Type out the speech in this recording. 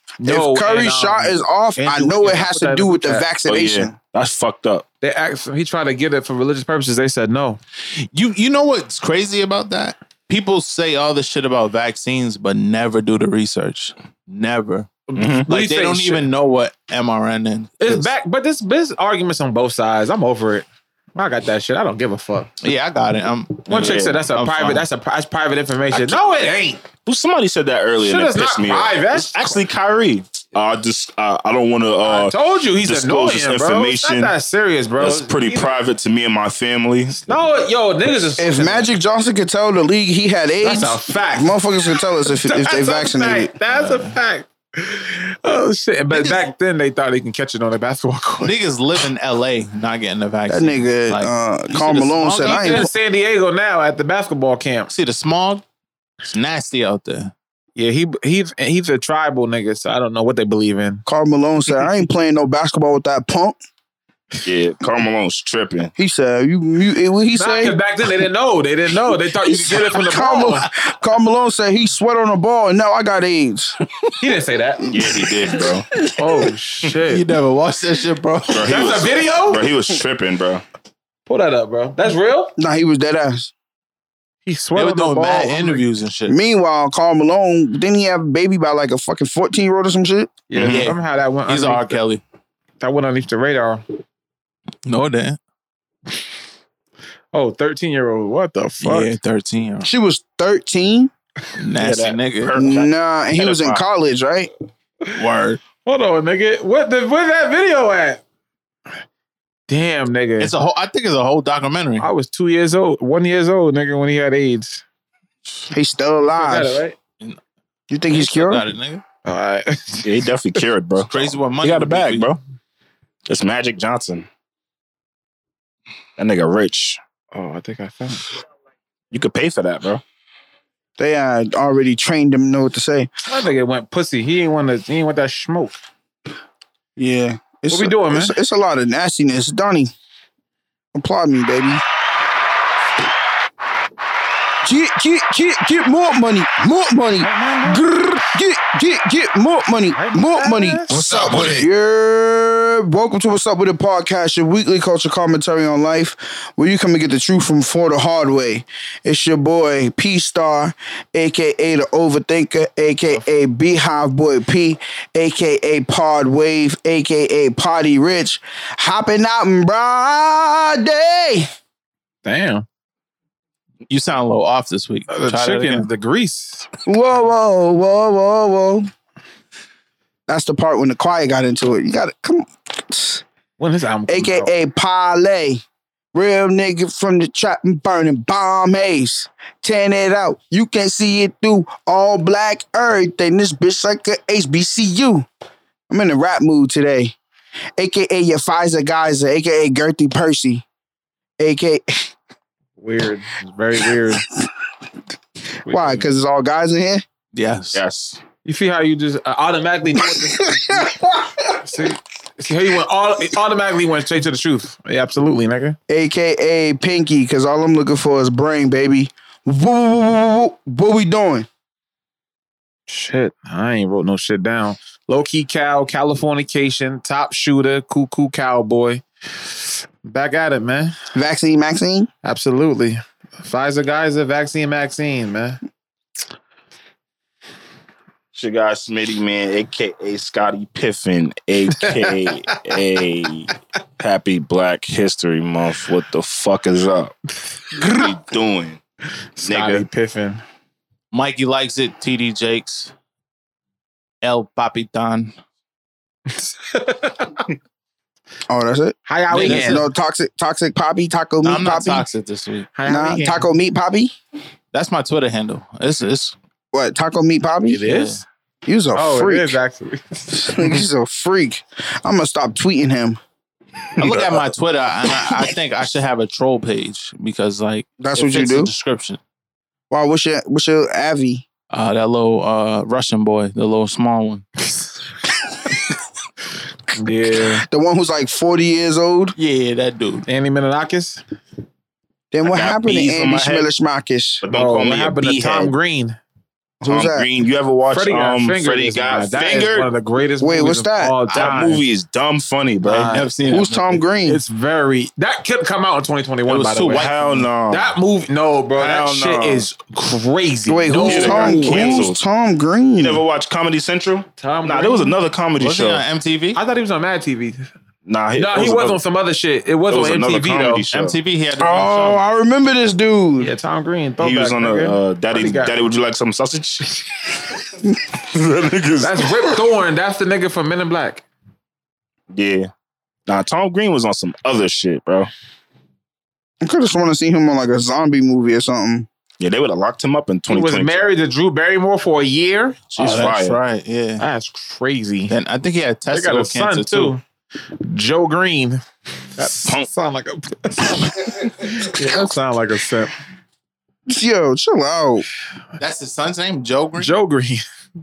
No, if Curry and, um, shot is off, I Andrew- know it Andrew has put to that do in with the the chat. Oh, vaccination. yeah. That's fucked up. They asked. He tried to get it for religious purposes. They said no. You you know what's crazy about that? People say all this shit about vaccines, but never do the research. Never. Mm-hmm. Like they say don't shit. even know what mRNA is. It's back, but this this arguments on both sides. I'm over it. I got that shit. I don't give a fuck. Yeah, I got it. I'm One Yeah, chick said that's a I'm private. fine. That's a pri- that's private information. No, it ain't. Who somebody said that earlier Shit and it is pissed not me off. live. That's- It's actually Kyrie. I just uh, I don't want I to. Uh, told you he's annoying, disclose this bro. It's not information. that serious, bro. that's pretty He's- private to me and my family. No, yo, niggas is If Magic Johnson could tell the league he had AIDS, That's a fact. motherfuckers could tell us if, if they That's a vaccinated. fact. That's a fact. Oh shit! But back then they thought they can catch it on a basketball court. niggas live in LA not getting the That vaccine. nigga, Like, uh, you Carl see the Malone small said, I He's in ain't. San Diego now at the basketball camp. see the smog? It's nasty out there. Yeah, he he's he's a tribal nigga, so I don't know what they believe in. Carl Malone said, I ain't playing no basketball with that punk. Yeah, Carmelone's tripping. He said, you, you what he Nah, 'cause said? back then they didn't know. They didn't know. They thought you could get it from the Karl ball. Malone- Karl Malone said he sweat on the ball and now I got AIDS. He didn't say that. Yeah, he did, bro. Oh shit! never watched that shit, bro. Bro, he That's was, a video. bro, he was tripping, bro. Pull that up, bro. That's real. nah, he was dead ass. He They sweated were on the doing ball. bad interviews and shit. Meanwhile, Carl Malone, didn't he have a baby by like a fucking 14 year old or some shit? Yeah, Yeah. somehow that went. Mm-hmm. He's underneath R. the- Kelly. That went underneath the radar. No, that. Oh, 13 year old. What the fuck? Yeah, 13. She was 13? Nasty Yeah, that nigga. hurt. Nah, and he was in Pedophile. college, right? Word. Hold on, nigga. What the where that video at? Damn, nigga. It's a whole I think it's a whole documentary. I was two years old, one years old, nigga, when he had AIDS. He's still alive. Got it, right? You think he's cured? Got it, nigga. All right. Yeah, he definitely cured, bro. Crazy what He money. got a would be for bag, you. bro. It's Magic Johnson. That nigga rich. Oh, I think I found. it. You could pay for that, bro. They had already trained him to know what to say. My nigga went pussy. He ain't want to. He ain't want that smoke. Yeah. It's What we a- doing, it's, man? It's a lot of nastiness. Donnie, applaud me, baby. Get, get, get, get more money. More money. Grrr. Get, get, get more money. More money. What's up with it? Yeah. Welcome to What's Up With It podcast, your weekly culture commentary on life, where you come and get the truth from for the hard way. It's your boy P Star, aka the Overthinker, aka Beehive Boy P, aka Pod Wave, aka Potty Rich, hopping out in broad day. Damn. Uh, You sound a little off this week. The Try that chicken, again. the grease. Whoa, whoa, whoa, whoa, whoa. That's the part when the choir got into it. You got to come. on. When his album? comes out. aka Parlay. Real nigga from the trap and burning bomb haze. Tan it out. You can see it through all black everything. This bitch like a HBCU. I'm in a rap mood today. AKA your Pfizer Geyser, AKA Gertie Percy. AKA Weird. It's very weird. why? Cause it's all guys in here? Yes. Yes. you see how you just uh, automatically. see, see how you went all it automatically went straight to the truth. Yeah, absolutely, nigga. AKA Pinky, cause all I'm looking for is brain, baby. Woo, woo, woo, woo, woo. What we doing? Shit, I ain't wrote no shit down. Low key cow, Californication, top shooter, cuckoo cowboy. Back at it, man. Vaccine, vaccine. Absolutely. Pfizer guys, a vaccine, vaccine, man. It's your guy Smitty Man, aka Scotty Piffin, aka Happy Black History Month. What the fuck is up? What are you doing? Scotty Piffin. Mikey likes it. TD Jakes. El Papitan. Oh, that's it. How y'all Nigga. weekend? No toxic, toxic poppy, taco meat I'm not poppy. toxic this week. How y'all Nah, weekend? taco meat poppy. That's my Twitter handle. It's it's What taco meat poppy? It is? You's a Oh, freak. it is actually. He's a freak. I'm gonna stop tweeting him. I look at my Twitter and I, I think I should have a troll page because like That's it what you fits the do. description. Wow, what's your what's your avi? Uh, that little uh, Russian boy, the little small one. yeah. The one who's like 40 years old. Yeah, that dude. Andy Menonakis? Then what I got happened to bees on Andy my head. Schmillerschmakish? But don't Oh, call what me a happened to beehead. Tom Green? Tom Who's that? Green. You ever watch Freddie got um, fingered. Freddie is got my- That is one of fingered? the greatest Wait, movies what's of that? all That time. movie is dumb funny, bro. Nah. Never seen Who's that. Tom Green? It's very that could come out in 2021. It was by the too way. white. Hell no. Um, That movie, no, bro. That Hell shit no. is crazy. Wait, no, who's it got Tom? canceled. Who's Tom Green? you never watch Comedy Central? Tom Nah, Green? there was another comedy Was he show. on MTV? I thought he was on Mad TV. Nah, he, No, there he was another- on some other shit. It was, there was on another MTV though. comedy show. MTV. He had his Oh, own show. I remember this dude. Yeah, Tom Green. He was throwback, on a nigga. uh, daddy. Freddie got- Daddy, would you like some sausage? That nigga's- That's Rip Thorne. That's the nigga from Men in Black. yeah. Nah, Tom Green was on some other shit, bro. I could just want to see him on like a zombie movie or something. Yeah, they would have locked him up in He was 2020. married to Drew Barrymore for a year. She's Oh, fire. that's right. Yeah. That's crazy. Then I think he had They got testicle a son cancer too. too. Joe Green. That punk. sound like a. yeah, that sound like a simp. Yo, chill out. That's his son's name, Joe Green. Joe Green.